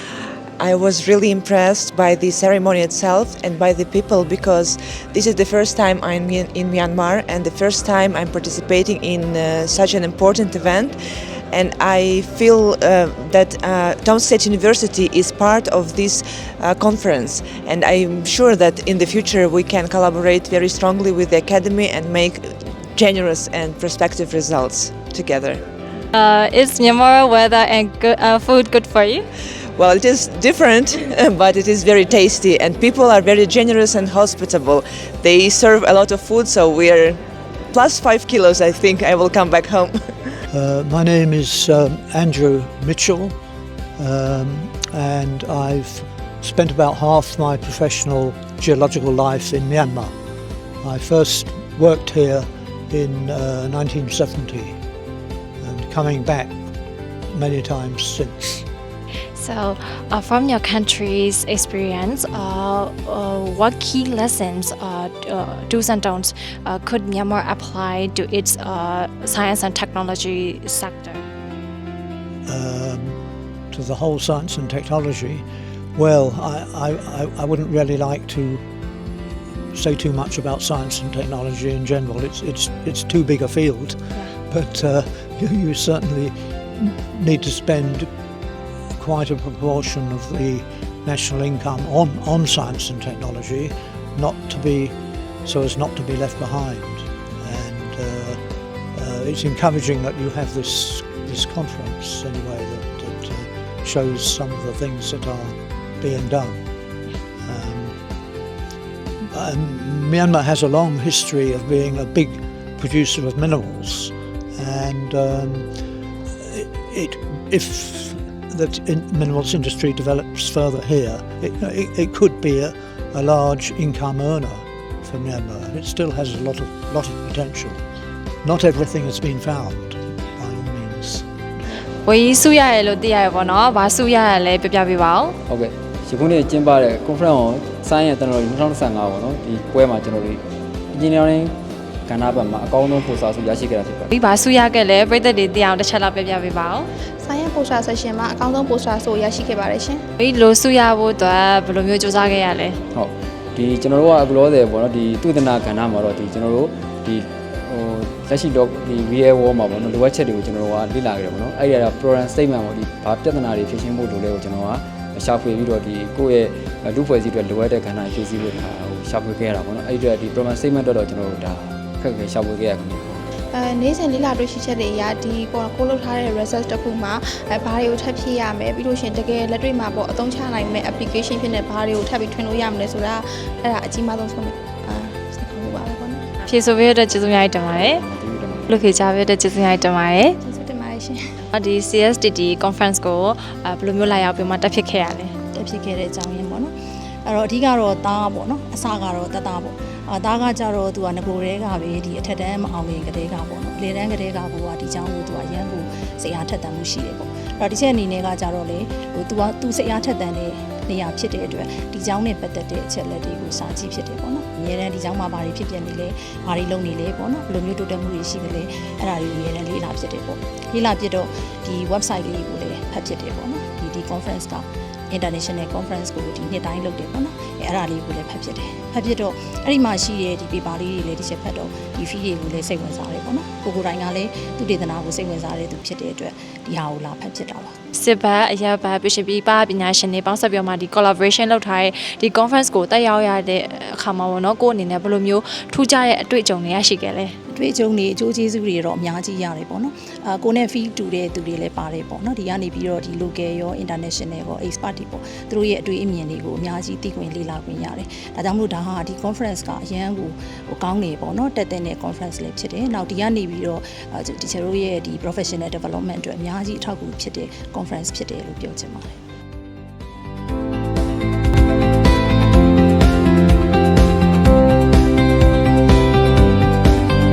I was really impressed by the ceremony itself and by the people because this is the first time I'm in, in Myanmar and the first time I'm participating in uh, such an important event. And I feel uh, that uh, Town State University is part of this uh, conference. And I'm sure that in the future we can collaborate very strongly with the Academy and make generous and prospective results together. Uh, is Myanmar weather and good, uh, food good for you? Well, it is different, but it is very tasty, and people are very generous and hospitable. They serve a lot of food, so we are plus five kilos. I think I will come back home. Uh, my name is um, Andrew Mitchell, um, and I've spent about half my professional geological life in Myanmar. I first worked here in uh, 1970 and coming back many times since. So, uh, from your country's experience, uh, uh, what key lessons, uh, uh, do's and don'ts, uh, could Myanmar apply to its uh, science and technology sector? um, to the whole science and technology, well, I, I, I- I wouldn't really like to say too much about science and technology in general. It's, it's, it's too big a field, but uh, you, you certainly need to spend quite a proportion of the national income on, on science and technology, not to be so as not to be left behind. And uh, uh, it's encouraging that you have this this conference anyway that, that uh, shows some of the things that are being done. Um, Myanmar has a long history of being a big producer of minerals, and um, it, it if that in minerals industry develops further here, it, it, it could be a, a, large income earner for Myanmar. It still has a lot of, lot of potential. Not everything has been found, by all conference ကိုစိုင်းရကျွန်တော်တို့2025ပေါ့နော်။ဒီပွဲမှာကျွန်တော်တို့ engineering ကဏ္ဍဘက်မှာအကောင်းဆုံးပို့စာစုရရှိခဲ့တာဖြစ်ပါတယ်။ဒီဘာစုရခဲ့လဲပြည်သက်တွေသိအောင်တစ်ချက်လောက်ပြပြပေးပါဦးဆိုင်းရပိုစတာဆက်ရှင်မှာအကောင်းဆုံးပိုစတာဆိုရရှိခဲ့ပါတယ်ရှင်။ဒီလိုစုရဖို့အတွက်ဘယ်လိုမျိုးစူးစမ်းခဲ့ရလဲဟုတ်ဒီကျွန်တော်တို့ကအခုလောဆယ်ပေါ့နော်ဒီသူတနာကဏ္ဍမှာတော့ဒီကျွန်တော်တို့ဒီဟိုလက်ရှိတော့ဒီ real world မှာပေါ့နော်လိုအပ်ချက်တွေကိုကျွန်တော်တို့ကလေ့လာကြတယ်ပေါ့နော်အဲ့ဒီက program statement ပေါ့ဒီဘာပြဿနာတွေဖြေရှင်းဖို့လိုလဲကိုကျွန်တော်ကရှာဖွေပြီးတော့ဒီကိုယ့်ရဲ့လူဖွဲ့စည်းအတွက်လိုအပ်တဲ့ကဏ္ဍဖြည့်ဆည်းဖို့ဒါဟိုရှာဖွေခဲ့ရတာပေါ့နော်အဲ့ဒီအတွက်ဒီ program statement တော့တော့ကျွန်တော်တို့ဒါ ခက်ခဲရှာဖွေခဲ့ရခင်ဗျာ။အဲနေ့စဉ်လေးလာတွေ့ရှိချက်တွေအရဒီပေါ်ကိုလုပ်ထားတဲ့ result တစ်ခုမှာအဲဘာတွေကိုထပ်ဖြည့်ရမယ်ပြီးလို့ရှရင်တကယ်လက်တွေ့မှာပေါ့အသုံးချနိုင်မဲ့ application ဖြစ်နေဘာတွေကိုထပ်ပြီးထွင်လို့ရမလဲဆိုတာအဲ့ဒါအကြီးမားဆုံးဆုံးအာစိတ်ခေါ်မှုပါပဲပေါ့နော်။ဖြေဆိုပေးရတဲ့ကျေးဇူးများတင်ပါတယ်ဒီလိုတော့။လူခေချပေးတဲ့ကျေးဇူးများတင်ပါတယ်ကျေးဇူးတင်ပါတယ်ရှင်။ဒီ CSDD conference ကိုအဲဘယ်လိုမျိုးလာရောက်ပြီးမှတက်ဖြစ်ခဲ့ရလဲတက်ဖြစ်ခဲ့တဲ့အကြောင်းရင်းပေါ့နော်အဲ့တော့အဓိကတော့တားပေါ့နော်အစကတော့တတပေါ့ အာသားကကြတော့သူကငကိုတဲကပဲဒီအထက်တန်းမအောင်ရင်ကတဲကပေါ့နော်လေတန်းကတဲကကိုကဒီเจ้าကိုသူကရမ်းကိုစိတ်အားထက်သန်မှုရှိတယ်ပေါ့အဲ့တော့ဒီချက်အနေနဲ့ကကြတော့လေဟိုသူကသူစိတ်အားထက်သန်တဲ့နေရာဖြစ်တဲ့အတွက်ဒီเจ้าနဲ့ပတ်သက်တဲ့အချက်လက်တွေကိုစာကြည့်ဖြစ်တယ်ပေါ့နော်အများတန်းဒီเจ้าမှာဘာတွေဖြစ်ပြနေလဲဘာတွေလုပ်နေလဲပေါ့နော်ဘယ်လိုမျိုးတိုးတက်မှုတွေရှိသလဲအဲ့ဒါတွေကိုအများတန်းလေ့လာဖြစ်တယ်ပေါ့လေ့လာဖြစ်တော့ဒီ website လေးကိုလည်းဖတ်ဖြစ်တယ်ပေါ့နော်ဒီဒီ conference က international conference ကိုဒီနှစ်တိုင်းလုပ်တယ်ပေါ့နော်အဲအဲ့ဒါလေးကိုလည်းဖတ်ဖြစ်တယ်ဖတ်ဖြစ်တော့အဲ့ဒီမှာရှိတဲ့ဒီ paper လေးတွေလည်းတစ်ချက်ဖတ်တော့ဒီ fee တွေကိုလည်းစိတ်ဝင်စားတယ်ပေါ့နော်ကိုကိုယ်တိုင်ကလည်းသူတေသနာကိုစိတ်ဝင်စားတဲ့သူဖြစ်တဲ့အတွက်ဒီဟာကိုလာဖတ်ဖြစ်တာပါစစ်ဘတ်အရက်ဘတ်ပရှင်ပြီးပါပညာရှင်တွေပေါင်းဆက်ပြောမှဒီ collaboration လုပ်ထားတဲ့ဒီ conference ကိုတက်ရောက်ရတဲ့အခါမှာပေါ့နော်ကိုယ့်အနေနဲ့ဘယ်လိုမျိုးထူးခြားတဲ့အတွေ့အကြုံတွေရရှိခဲ့လဲ အတွေ့အကြုံတွေအကျိုးကျေးဇူးတွေတော့အများကြီးရတယ်ပေါ့နော်အာကိုနဲ့ fee တူတဲ့သူတွေလည်းပါတယ်ပေါ့နော်ဒီကနေပြီးတော့ဒီ local ရော international ရော expert တွေပေါ့သူတို့ရဲ့အတွေ့အမြင်တွေကိုအများကြီးသိခွင့်လေ့လာခွင့်ရတယ်ဒါကြောင့်မလို့ဒါဟာဒီ conference ကအရန်ကိုဟိုကောင်းနေပေါ့နော်တက်တဲ့နဲ့ conference လည်းဖြစ်တယ်နောက်ဒီကနေပြီးတော့အာဒီချေတို့ရဲ့ဒီ professional development အတွက်အများကြီးအထောက်အကူဖြစ်တဲ့ conference ဖြစ်တယ်လို့ပြောချင်ပါတယ်